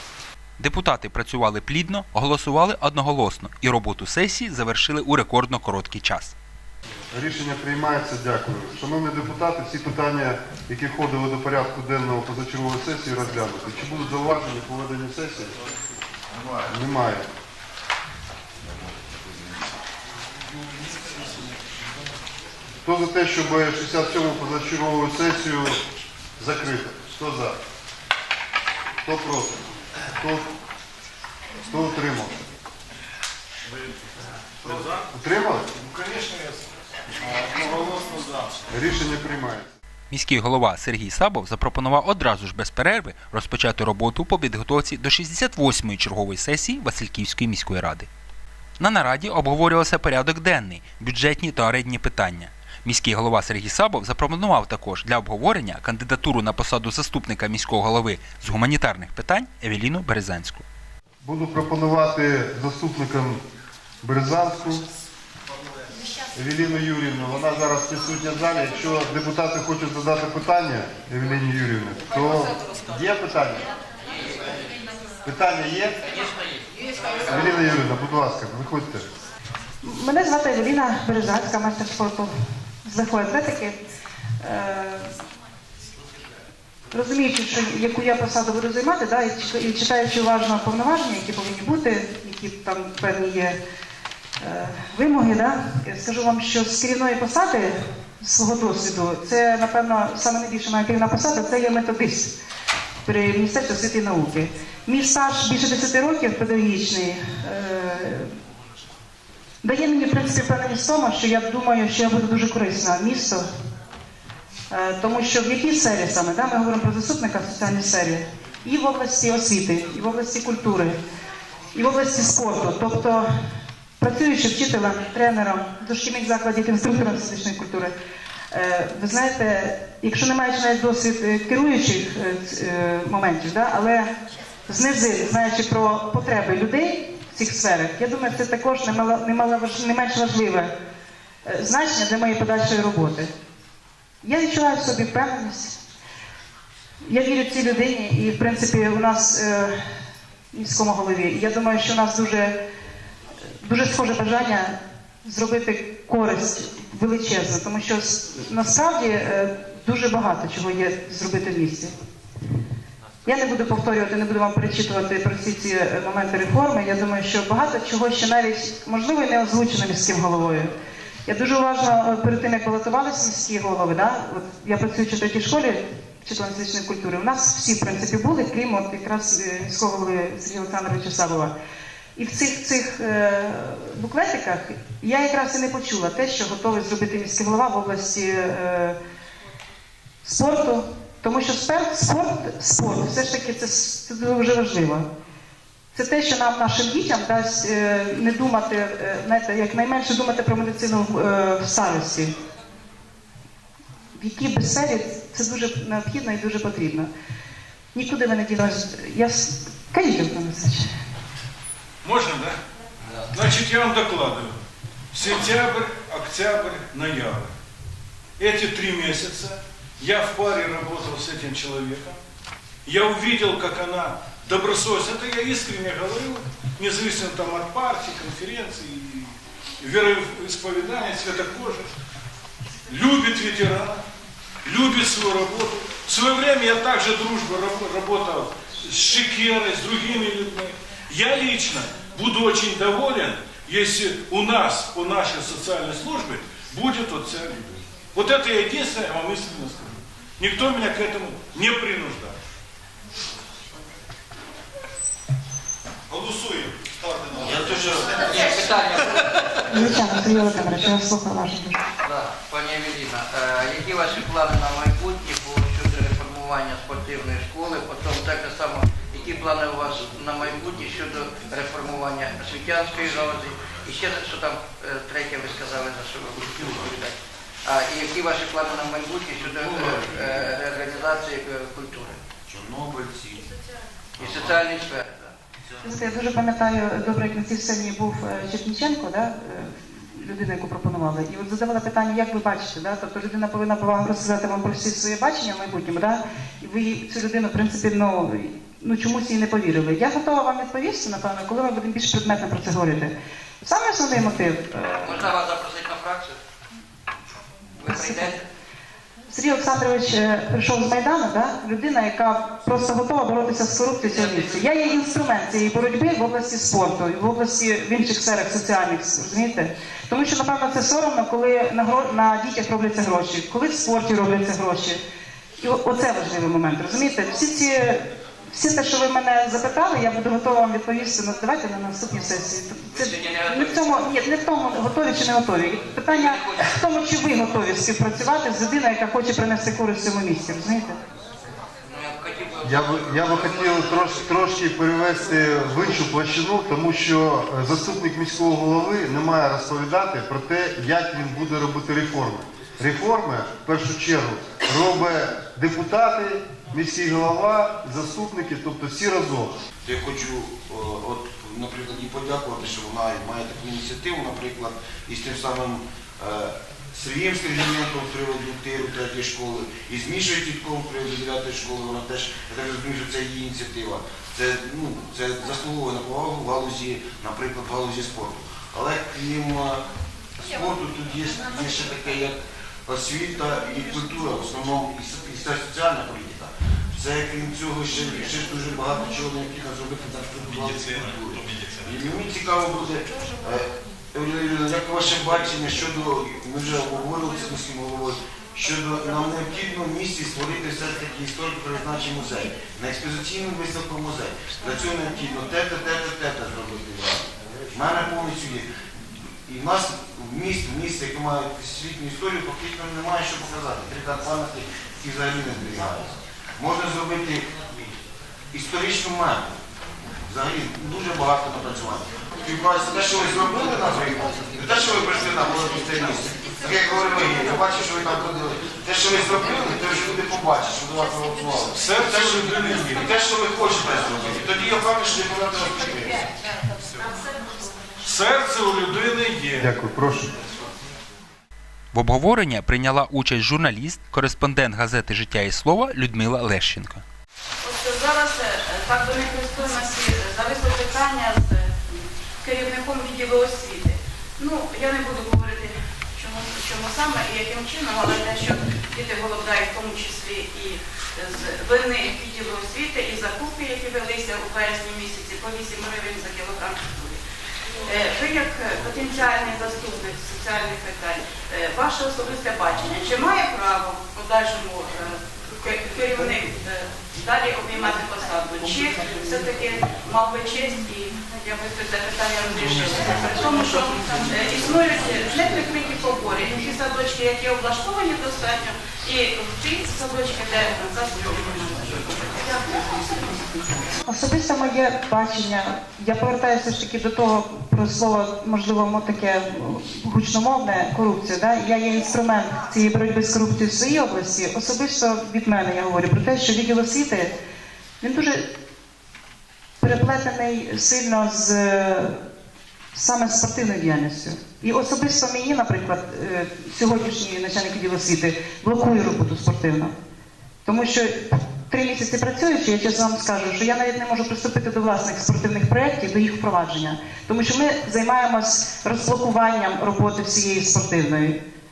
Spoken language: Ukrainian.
Депутати працювали плідно, голосували одноголосно і роботу сесії завершили у рекордно короткий час. Рішення приймається. Дякую. Шановні депутати, всі питання, які входили до порядку денного позачергової сесії, розглянути. Чи будуть зауваження по веденню сесії? Немає. Хто за те, щоб 67-му позачергову сесію закрити? Хто за? Хто проти? Хто, хто утримався? Утримали? Рішення приймається. Міський голова Сергій Сабов запропонував одразу ж без перерви розпочати роботу по підготовці до 68-ї чергової сесії Васильківської міської ради. На нараді обговорювався порядок денний, бюджетні та орендні питання. Міський голова Сергій Сабов запропонував також для обговорення кандидатуру на посаду заступника міського голови з гуманітарних питань Евеліну Березанську. Буду пропонувати заступникам Березанську Евеліну Юрівну. Вона зараз присутня в залі. Якщо депутати хочуть задати питання Евеліні Юрівні, то є питання? Питання є? Евеліна Юрівна, будь ласка, виходьте. Мене звати Евеліна Березанська, майстер спорту з легкої атлетики. Е, Розуміючи, що яку я посаду буду займати, да, і читаючи уважно повноваження, які повинні бути, які там певні є е, вимоги, да, скажу вам, що з керівної посади свого досвіду, це, напевно, саме найбільша моя керівна посада це є методист при Міністерстві освіти і науки. Мій стаж більше 10 років педагогічний. е, дає мені, в принципі, впевненість в тому, що я думаю, що я буду дуже корисна місту. Е, Тому що в якій сфері саме, да, ми говоримо про заступника в соціальній сфері, і в області освіти, і в області культури, і в області спорту. Тобто, працюючи вчителем, тренером, дошкільних закладів, інструктором фізичної культури, е, ви знаєте, якщо не маєш навіть досвід е, керуючих моментів, да, але знизити, знаючи про потреби людей цих сферах, я думаю, це також немало, немало, важ- не менш важливе е, значення для моєї подальшої роботи. Я відчуваю в собі впевненість. Я вірю цій людині, і в принципі у нас е, в міському голові. Я думаю, що у нас дуже, дуже схоже бажання зробити користь величезна, тому що насправді е, дуже багато чого є зробити в місті. Я не буду повторювати, не буду вам перечитувати про всі ці е, моменти реформи. Я думаю, що багато чого ще навіть можливо не озвучено міським головою. Я дуже уважно е, перед тим, як балотувалися міські голови, да? от я працюючи в третій школі вчителем фізичної культури, у нас всі, в принципі, були, крім от якраз е, міського голови Сергія Олександровича Сабова. І в цих цих е, буклетиках я якраз і не почула те, що готовий зробити міський голова в області е, спорту, тому що спорт, спорт, спорт все ж таки це, це дуже важливо. Це те, що нам, нашим дітям дасть е, не думати, е, знаєте, якнайменше думати про медицину в, е, старості. В якій сфері це дуже необхідно і дуже потрібно. Нікуди ви не ділась. Я Кажіть, Антон Васильович. Можно, да? Значит, я вам докладываю. Сентябрь, октябрь, ноябрь. Эти три месяца я в паре работал с этим человеком. Я увидел, как она добросовестно, это я искренне говорю, независимо там от партии, конференции, вероисповедания, цвета кожи, любит ветерана, любит свою работу. В свое время я также дружбу раб- работал с Шикерой, с другими людьми. Я лично буду очень доволен, если у нас по нашей социальной службе будет вот вся любовь. Вот это я единственное я вам мысленно скажу. Никто меня к этому не принуждал. Голосуємо. Ставте Я тоже. Ні, питання. Вітаю, Кирило Камрич, я слухаю вашу думку. Да, пані Евеліна, які ваші плани на майбутнє по щодо реформування спортивной школы? Потом так само, Какие планы у вас на майбутнє щодо реформування освітянської галузі? І ще, что там третє ви сказали, за що ви будете? А і які ваші плани на майбутнє щодо е, е, реорганізації е, культури Чорнобильці. і соціальної сфери? Я дуже пам'ятаю, добре, як на цій сцені був Черніченко, да? людина, яку пропонували. І от задавала питання, як ви бачите, да? тобто людина повинна вам розказати вам про всі свої бачення в майбутньому, да? і ви цю людину, в принципі, ну, ну чомусь їй не повірили. Я готова вам відповісти, напевно, коли ми будемо більш предметно про це говорити. Саме основний мотив. Можна вас запросити на фракцію? Сергій Олександрович е, прийшов з Майдану, да? людина, яка просто готова боротися з корупцією місця. Я є інструмент цієї боротьби в області спорту, в області в інших сферах соціальних, розумієте? Тому що, напевно, це соромно, коли на, гро... на дітях робляться гроші, коли в спорті робляться гроші. І оце важливий момент, розумієте? Всі ці, всі те, що ви мене запитали, я буду готова вам відповісти. Ну, давайте на наступній сесії. Це не не в цьому, ні, не в тому, готові чи не готові. Питання в тому, чи ви готові співпрацювати з людиною, яка хоче принести користь цьому місці, розумієте? Я б би... Я би, хотів трош, трошки перевести в іншу площину, тому що е, заступник міського голови не має розповідати про те, як він буде робити реформи. Реформи, в першу чергу, робить депутати, міський голова, заступники, тобто всі разом. Я хочу, от, наприклад, і подякувати, що вона має таку ініціативу, наприклад, із тим самим е, Сергієм Сергієнком з приводу третьої школи, і з Мішою Тітковим з приводу дев'ятої школи, вона теж, я так розумію, що це її ініціатива. Це, ну, це заслуговує на повагу в галузі, наприклад, в галузі спорту. Але крім е, спорту, тут є, є ще таке, як освіта і культура, в основному і соціальна політика. Це крім цього ще, ще дуже багато чого необхідно зробити на культури. І мені цікаво буде, е, як ваше бачення щодо, ми вже обговорили з міським головою, щодо нам необхідно в місті створити все-таки історико-краєзнавчий музей, на експозиційну виставку музей. Для цього необхідно те-те, те-те, те-те зробити. В мене повністю є. І в нас в місті, в місті, яке має світню історію, фактично немає що показати. Три пам'ятки, які взагалі не зберігаються. Можна зробити історичну мапу. Взагалі дуже багато напрацювань. Співпраця, те, що ви зробили на не те, що ви прийшли там було це місце. Так як говорили, я бачу, що ви там ходили. Те, що ви зробили, то вже люди побачать, що до вас голосували. Все те, що людини є. І те, що ви хочете зробити. Тоді я впевнений, що вас підтримують. Серце у людини є. Дякую, прошу. В обговоренні прийняла участь журналіст, кореспондент газети Життя і слово Людмила Лещенко. От зараз е, так до непристойності зависло питання з керівником відділу освіти. Ну, я не буду говорити, чому, чому саме і яким чином, але те, що діти голодають, в тому числі і з вини відділу освіти, і закупи, які велися у березні місяці по 8 гривень за кілограм. Е, Ви як е, потенціальний заступник соціальних питань, е, ваше особисте бачення, чи має право в подальшому е, керівник е, далі обіймати посаду, чи все-таки мав би честь і якби це питання розрішилося? При тому, що е, існують неприкриті побори, і ті садочки, які облаштовані достатньо, і в ті садочки, де застосовані. Особисто моє бачення, я повертаюся ж таки до того про слово, можливо, мо таке гучномовне корупція. Да? Я є інструмент цієї боротьби з корупцією в своїй області. Особисто від мене я говорю про те, що відділ освіти він дуже переплетений сильно з саме спортивною діяльністю. І особисто мені, наприклад, е, сьогоднішній начальник відділу освіти блокує роботу спортивну. Тому що три місяці працюючи, я чесно вам скажу, що я навіть не можу приступити до власних спортивних проєктів, до їх впровадження. Тому що ми займаємось розблокуванням роботи всієї спортивної.